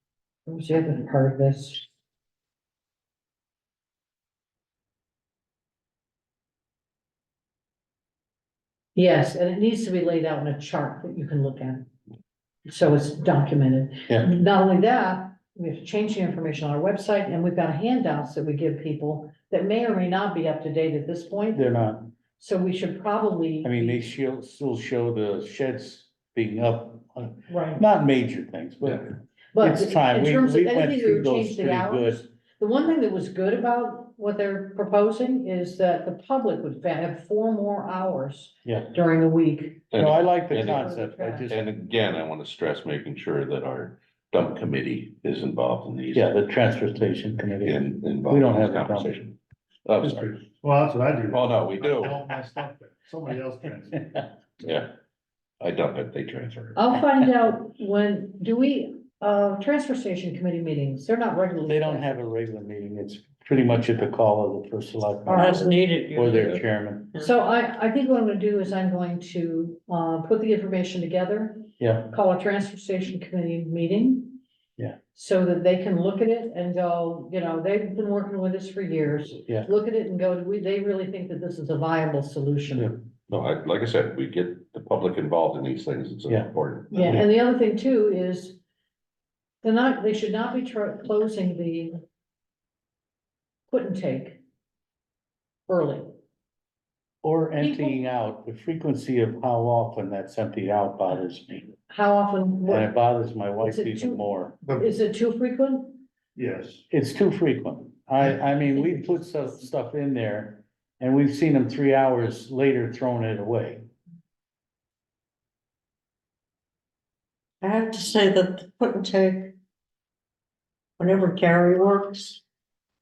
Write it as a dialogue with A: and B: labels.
A: what's the other part of this? Yes, and it needs to be laid out in a chart that you can look at. So it's documented.
B: Yeah.
A: Not only that, we have to change the information on our website and we've got handouts that we give people that may or may not be up to date at this point.
B: They're not,
A: So we should probably.
B: I mean, they still, still show the sheds being up, uh,
A: Right.
B: not major things, but
A: But
B: it's
A: in
B: time. We,
A: terms of
B: we
A: anything
B: went
A: that
B: through
A: would
B: those
A: change
B: pretty
A: the hours,
B: good.
A: the one thing that was good about what they're proposing is that the public would fa- have four more hours
B: Yeah.
A: during the week.
B: No, I like the
C: And-
B: concept, I just,
C: And again, I want to stress making sure that our dump committee is involved in these.
B: yeah, the transfer station committee.
C: In,
B: We
C: involved
B: don't
C: in this
B: have a dump.
C: conversation. Oh, sorry.
D: Well, that's what I do.
C: Oh, no, we do.
D: I dump my stuff there. Somebody else can.
C: Yeah. I dump it, they transfer.
A: I'll find out when, do we, uh, transfer station committee meetings, they're not regularly.
B: They don't have a regular meeting, it's pretty much at the call of the first select.
A: All right.
E: As needed.
B: Or their chairman,
A: So I, I think what I'm gonna do is I'm going to, uh, put the information together,
B: yeah,
A: call a transfer station committee meeting.
B: Yeah.
A: So that they can look at it and go, you know, they've been working with us for years.
B: Yeah.
A: Look at it and go, do we, they really think that this is a viable solution.
C: No, I, like I said, we get the public involved in these things, it's
B: Yeah.
C: important.
A: Yeah, and the other thing too is they're not, they should not be tr- closing the put and take early.
B: or emptying out, the frequency of how often that's emptied out bothers me.
A: How often,
B: And it
A: what,
B: bothers my wife
A: Is it too-
B: even more,
A: is it too frequent?
D: Yes,
B: it's too frequent, I, I mean, we put some stuff in there. And we've seen them three hours later throwing it away.
E: I have to say that the put and take. Whenever Gary works.